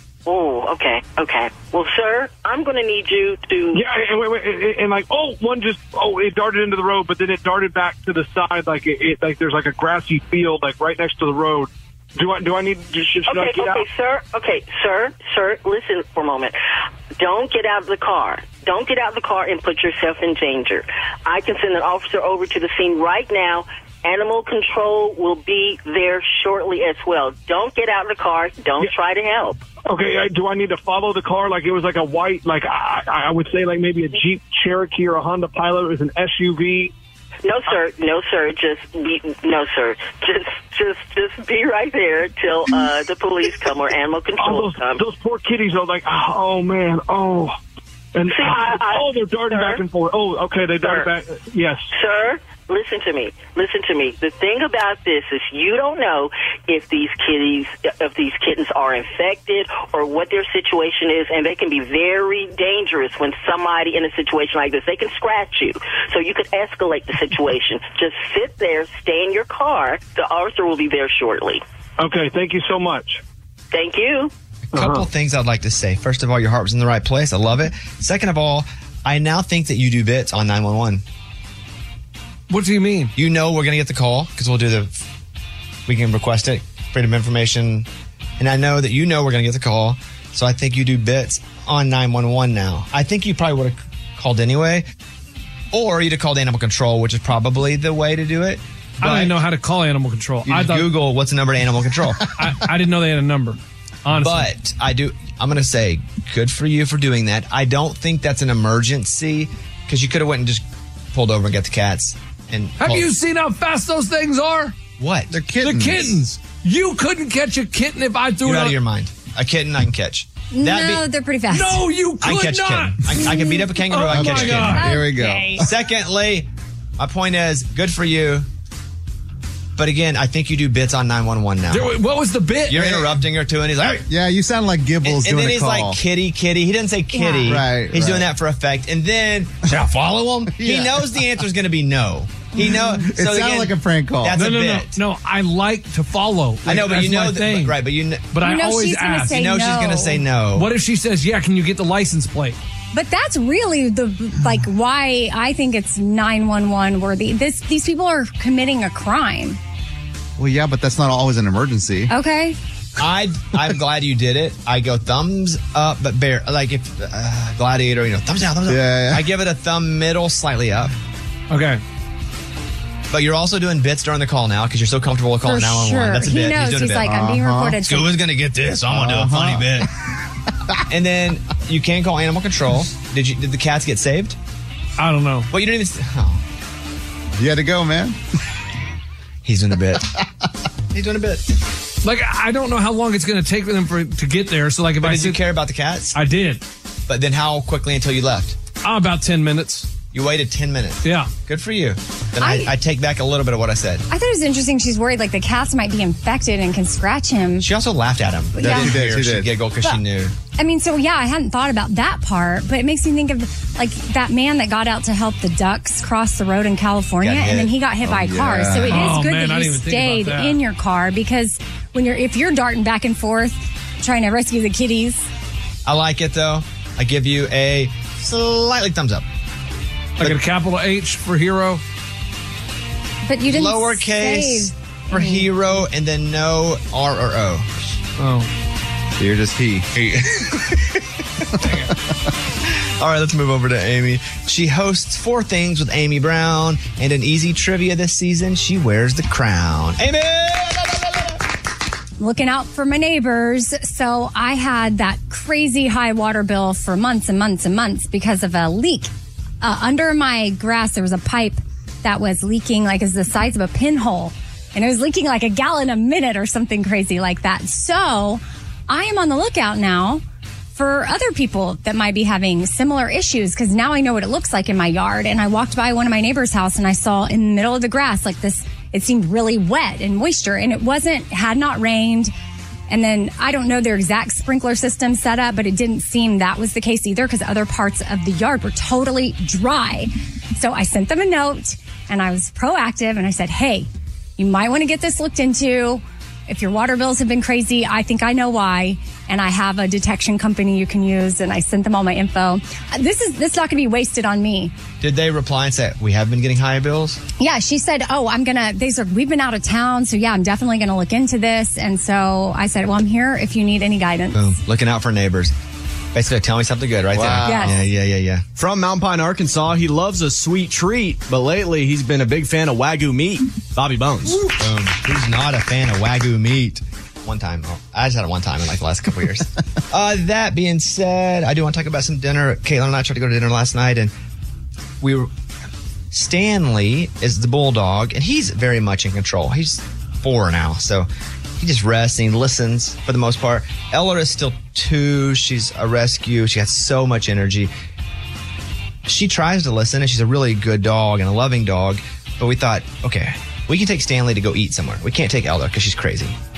Oh, okay, okay. Well, sir, I'm going to need you to. Yeah, and, wait, wait, and- and like oh, one just oh, it darted into the road, but then it darted back to the side, like it, it like there's like a grassy field, like right next to the road. Do I do I need should, should I Okay, get out? okay, sir. Okay, sir, sir. Listen for a moment. Don't get out of the car. Don't get out of the car and put yourself in danger. I can send an officer over to the scene right now. Animal control will be there shortly as well. Don't get out of the car. Don't try to help. Okay, I, do I need to follow the car? Like it was like a white, like I, I would say like maybe a Jeep Cherokee or a Honda Pilot. It was an SUV. No, Uh, sir. No, sir. Just be, no, sir. Just, just, just be right there till uh, the police come or animal All control those come. those poor kitties are like, oh man, oh, and See, I- I- oh, they're darting Sir? back and forth. Oh, okay, they darted back. Yes. Sir, listen to me. Listen to me. The thing about this is you don't know if these kitties, if these kittens are infected or what their situation is, and they can be very dangerous when somebody in a situation like this, they can scratch you. So you could escalate the situation. Just sit there, stay in your car. The officer will be there shortly. Okay, thank you so much. Thank you. A couple Uh-huh. things I'd like to say. First of all, your heart was in the right place. I love it. Second of all, I now think that you do bits on 911. What do you mean? You know we're going to get the call because we'll do the, we can request it, freedom of information. And I know that you know we're going to get the call. So I think you do bits on 911 now. I think you probably would have called anyway, or you'd have called animal control, which is probably the way to do it. I don't But even know how to call animal control. You I just thought Google what's the number to animal control. I, I didn't know they had a number. Honestly, But I do. I'm gonna say, good for you for doing that. I don't think that's an emergency because you could have went and just pulled over and got the cats. And have called- you seen how fast those things are? what? They're The kittens. kittens. You couldn't catch a kitten if I threw You're it out on- of your mind. A kitten I can catch. no, they're pretty fast. No, you could I can catch not. a kitten. I, I can beat up a kangaroo. Oh I can catch my a God. kitten. Here we go. Okay. Secondly, my point is, good for you. But again, I think you do bits on 911 now. There wa- what was the bit? You're interrupting her too, and he's like, "Hey." Yeah, you sound like and, Gibbles and doing then a he's call. like, "Kitty, kitty." He didn't say kitty. Yeah. Right, He's doing right. that for effect. And then should I follow him? He Yeah. knows the answer is going to be no. He knows. it sounded like a prank call. That's no, a no, no, bit. no. I like to follow. I know, but That's you know my that, thing. but- right? But you, kn- But I know always she's gonna ask. say you know she's no. going to say no. What if she says, "Yeah, can you get the license plate?" But that's really the like why I think it's 911 worthy. This these people are committing a crime. well, yeah, but that's not always an emergency. Okay? I I'm glad you did it. I go thumbs up, but bear like if uh, gladiator, you know, thumbs down, thumbs up. Yeah, yeah. I give it a thumb middle, slightly up. Okay. But you're also doing bits during the call now because you're so comfortable with calling For 911. sure. That's a he bit. knows he's doing a bit. like, I'm being Uh-huh. recorded. so- Scuba's gonna get this. I'm gonna do a funny bit. and then you can call animal control. Did you? Did the cats get saved? I don't know. Well, you didn't even. Oh, You had to go, man. he's doing a bit. he's doing a bit. Like I I don't know how long it's going to take them for to get there. So like if But I did you sit, care about the cats? I did. But then how quickly until you left? Ah, about ten minutes. You waited 10 minutes. Yeah. Good for you. Then I, I, take back a little bit of what I said. I thought it was interesting. She's worried like the cats might be infected and can scratch him. She also laughed at him. Yeah. She did, she She, did. giggled because she But- knew. I mean, so yeah, I hadn't thought about that part, but it makes me think of like that man that got out to help the ducks cross the road in California, Got hit. and then he got hit by a car. yeah. So it is Oh, good man, I that you didn't even think stayed about that. in your car because when you're if you're darting back and forth trying to rescue the kitties, I like it though. I give you a slightly thumbs up. Like a capital H for hero. but you didn't Lowercase save. for hero and then no R or O. Oh, You're just he. All right, let's move over to Amy. She hosts Four Things with Amy Brown, and an easy trivia this season, she wears the crown. Amy! looking out for my neighbors. So I had that crazy high water bill for months and months and months because of a leak. Uh, under my grass, there was a pipe that was leaking like as the size of a pinhole. And it was leaking like a gallon a minute or something crazy like that. So I am on the lookout now for other people that might be having similar issues because now I know what it looks like in my yard. And I walked by one of my neighbor's house and I saw in the middle of the grass like this, it seemed really wet and moisture and it wasn't, had not rained. And then I don't know their exact sprinkler system set up, but it didn't seem that was the case either because other parts of the yard were totally dry. So I sent them a note and I was proactive and I said, Hey, you might want to get this looked into. If your water bills have been crazy, I think I know why. And I have a detection company you can use. And I sent them all my info. Uh, This is this is not going to be wasted on me. Did they reply and say, We have been getting higher bills? Yeah, she said, "Oh, I'm gonna." They said we've been out of town, so yeah, I'm definitely gonna look into this. And so I said, "Well, I'm here if you need any guidance." Boom. Looking out for neighbors. Basically, tell me something good right there. Yes. Yeah, yeah, yeah, yeah. From Mount Pine, Arkansas, he loves a sweet treat, but lately he's been a big fan of Wagyu meat. Bobby Bones. Boom. Who's Um, not a fan of Wagyu meat? One time. Oh, I just had it one time in like the last couple years. uh, that being said, I do want to talk about some dinner. Caitlin and I tried to go to dinner last night, and we were. Stanley is the bulldog, and he's very much in control. He's four now, so he just rests and he listens for the most part. Ella is still two. She's a rescue. She has so much energy. she tries to listen and she's a really good dog and a loving dog. But we thought, okay, we can take Stanley to go eat somewhere. We can't take Elder because she's crazy.